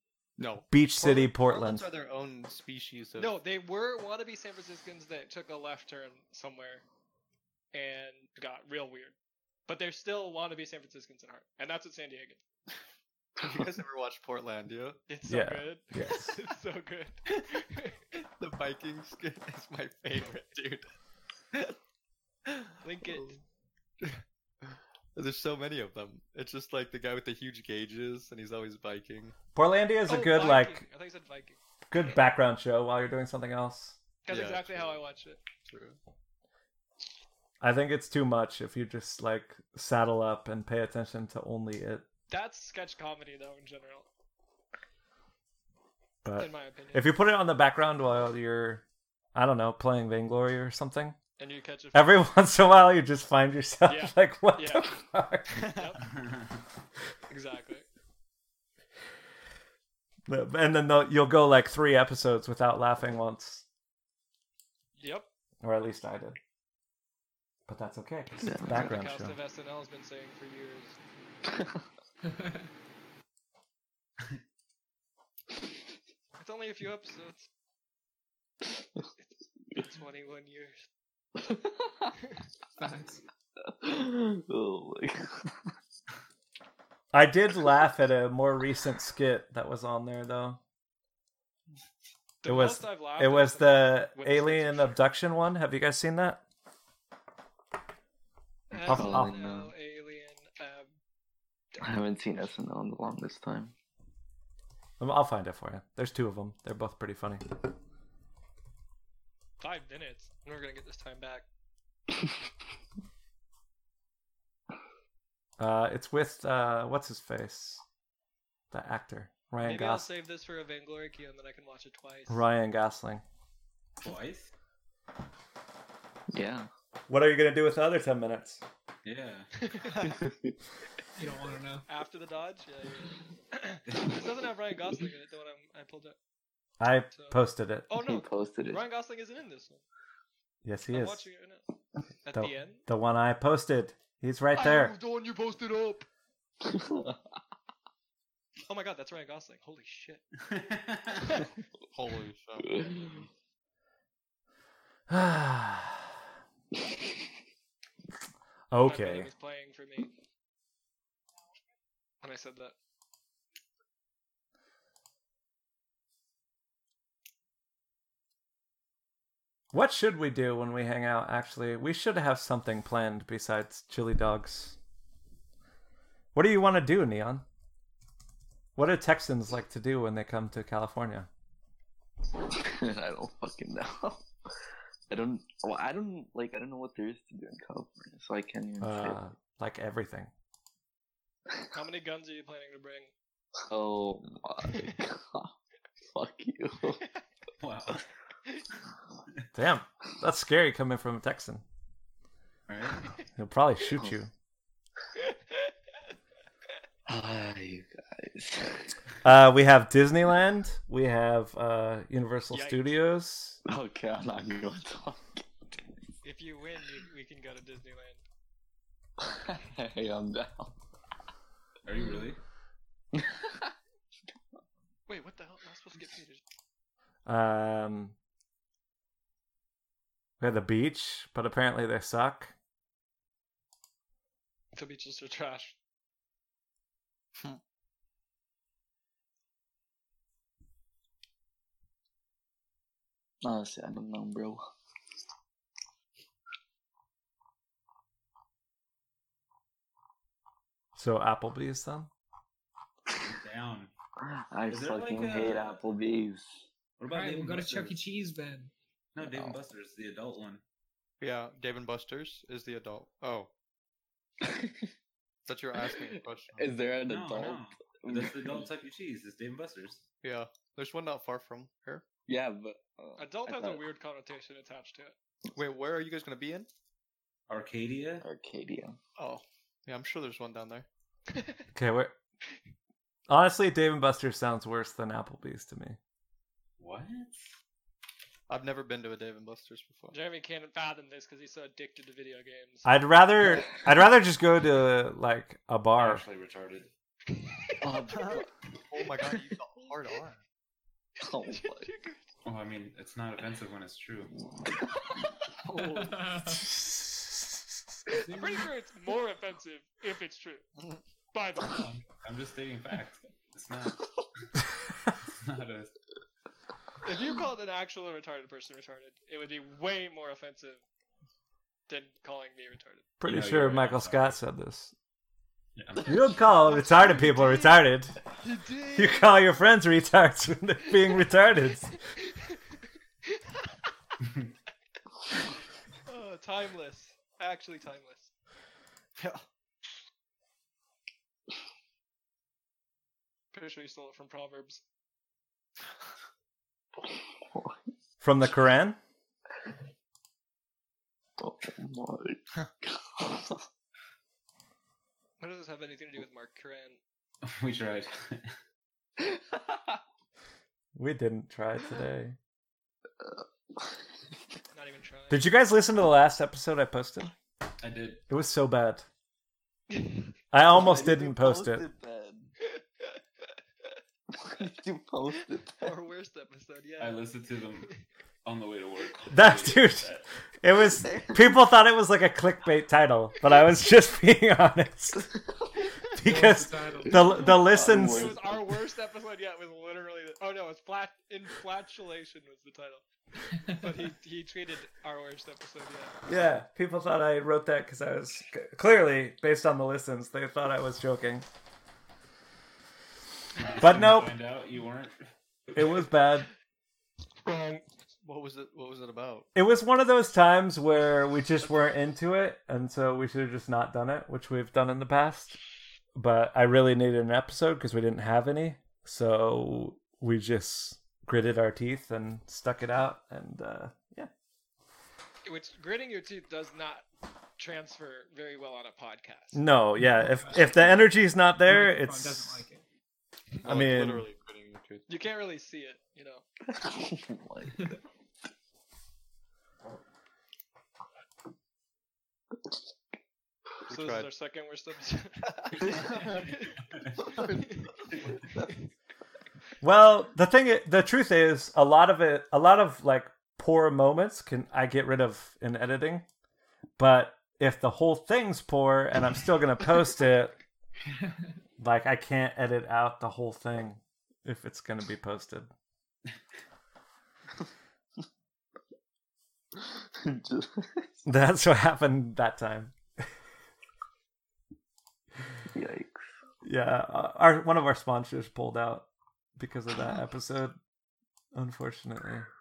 No. beach city Portland. Portlands are their own species of. No, they were wannabe San Franciscans that took a left turn somewhere and got real weird. But they're still wannabe San Franciscans at heart. And that's what San Diego. you guys ever watched Portland? Yeah. It's so Yeah. good. Yes. it's so good. The Viking skin is my favorite, dude. Link it. There's so many of them. It's just like the guy with the huge gauges, and he's always biking. Portlandia is a Oh, good Viking. like I thought you said Viking. good background show while you're doing something else. That's Yeah, exactly how true. I watched it. True. I think it's too much if you just like saddle up and pay attention to only it. That's sketch comedy though in general, But in my opinion. Uh, if you put it on the background while you're I don't know, playing Vainglory or something. and you catch a Every once in a while you just find yourself Yeah. like what Yeah. the fuck? Yep, exactly. and then they'll- you'll go like 3 episodes without laughing once. Yep. Or at least I did. But that's okay. 'cause It's a Yeah. That's what background the cast show. of SNL has been saying for years. It's only a few episodes. It's 21 years. Facts. oh my god. I did laugh at a more recent skit that was on there though. The It was- most I've laughed It at was some- the With the alien censorship. abduction one. Have you guys seen that? SNL Oh, no. alien uh, um, I haven't seen SNL in the longest time. Um, I'll find it for you. There's two of them. They're both pretty funny. Five minutes. We're gonna get this time back. Uh, it's with uh, what's his face, the actor Ryan Maybe I'll Gos- save this for a Vainglory queue and then I can watch it twice. Ryan Gosling. Twice? Yeah. What are you gonna do with the other ten minutes? Yeah. You don't want to know. After the dodge? Yeah, yeah. this doesn't have Ryan Gosling in it, the one I'm, I pulled up. I So. posted it. Oh He no, posted it. Ryan Gosling isn't in this one. Yes, he I'm is. watching it right now. At Don't- the end? The one I posted. He's right there. on, you posted up. Oh my god, that's Ryan Gosling. Holy shit. Holy shit. Wait, My okay. brain was playing for me. When I said that. What should we do when we hang out? Actually, we should have something planned besides chili dogs. What do you want to do, Neon? What do Texans like to do when they come to California? I don't fucking know. I don't. Well, I don't like. I don't know what there is to do in California, so I can't even. Uh, like everything. How many guns are you planning to bring? say. Oh my god! Fuck you. wow. Damn, that's scary coming from a Texan. Right? He'll probably shoot you. Ah, you guys. Uh, we have Disneyland. We have uh, Universal Yikes. Studios. Okay, I'm not gonna go talk. if you win, you, we can go to Disneyland. hey, I'm down. Are you really? Wait, what the hell? Am I supposed to get muted? Um, we had the beach, but apparently they suck. The beaches are trash. Honestly, I don't know, bro. So Applebee's then. Down. I Is there, like, fucking a- hate Applebee's. What All about right, Dave we'll and go to Buster's? Chuck E. Cheese then. No, Dave and No. Buster's, the adult one. Yeah, Dave and Buster's is the adult. Oh, that you're asking a question. Is there an No, adult? no. That's the adult Chuck E. Cheese. It's Dave and Buster's. Yeah, there's one not far from here. yeah, but uh, Adult I has a thought- weird connotation attached to it. Wait, where are you guys gonna be in? Arcadia. Arcadia. Oh, yeah, I'm sure there's one down there. Okay, we're honestly Dave and Buster's sounds worse than Applebee's to me. What? I've never been to a Dave and Buster's before. Jeremy can't fathom this because he's so addicted to video games. I'd rather I'd rather just go to like a bar. Actually retarded. Oh, bro. oh my god, you got hard on. oh Well, I mean, it's not offensive when it's true. Oh. my. I'm pretty sure it's more offensive if it's true. By the law. I'm just stating facts. It's not. it's not a. If you called an actual retarded person retarded, it would be way more offensive than calling me retarded. Pretty No, sure you're right, Michael I'm sorry. Scott said this. Yeah, I'm- You don't call retarded people retarded. He did. You call your friends retards when they're being retarded. Oh, timeless. Actually, timeless. Yeah. Pretty sure you stole it from Proverbs. From the Quran? Oh my. God. What does this have anything to do with Mark Curran? we tried. We didn't try today. Not even trying. Did you guys listen to the last episode I posted? I did. It was so bad. I almost Why did didn't you post it. then? Why did you post it? then? Our worst episode, yeah. I listened to them on the way to work. That dude. It was people thought it was like a clickbait title, but I was just being honest because the the it listens. was our worst episode yet. Was literally the, oh no, it's flat inflatulation was the title, but he he treated our worst episode yet. Yeah, people thought I wrote that because I was clearly based on the listens. They thought I was joking, But nope. Find out you weren't. It was bad. Wrong. What was it? What was it about? It was one of those times where we just weren't into it, and so we should have just not done it, which we've done in the past. But I really needed an episode because we didn't have any, so we just gritted our teeth and stuck it out. And uh, yeah, Which gritting your teeth does not transfer very well on a podcast. no, yeah. If if the energy's not there, Microphone it's doesn't like it. I mean- literally quitting your truth. You can't really see it, you know. Like, We so this tried. is our second worst episode. Well, the thing, i- the truth is, a lot of it, a lot of like poor moments can I get rid of in editing, but if the whole thing's poor and I'm still gonna post it, like I can't edit out the whole thing if it's gonna be posted. just- That's what happened that time. yikes. Yeah, uh, our one of our sponsors pulled out because of that episode. Unfortunately,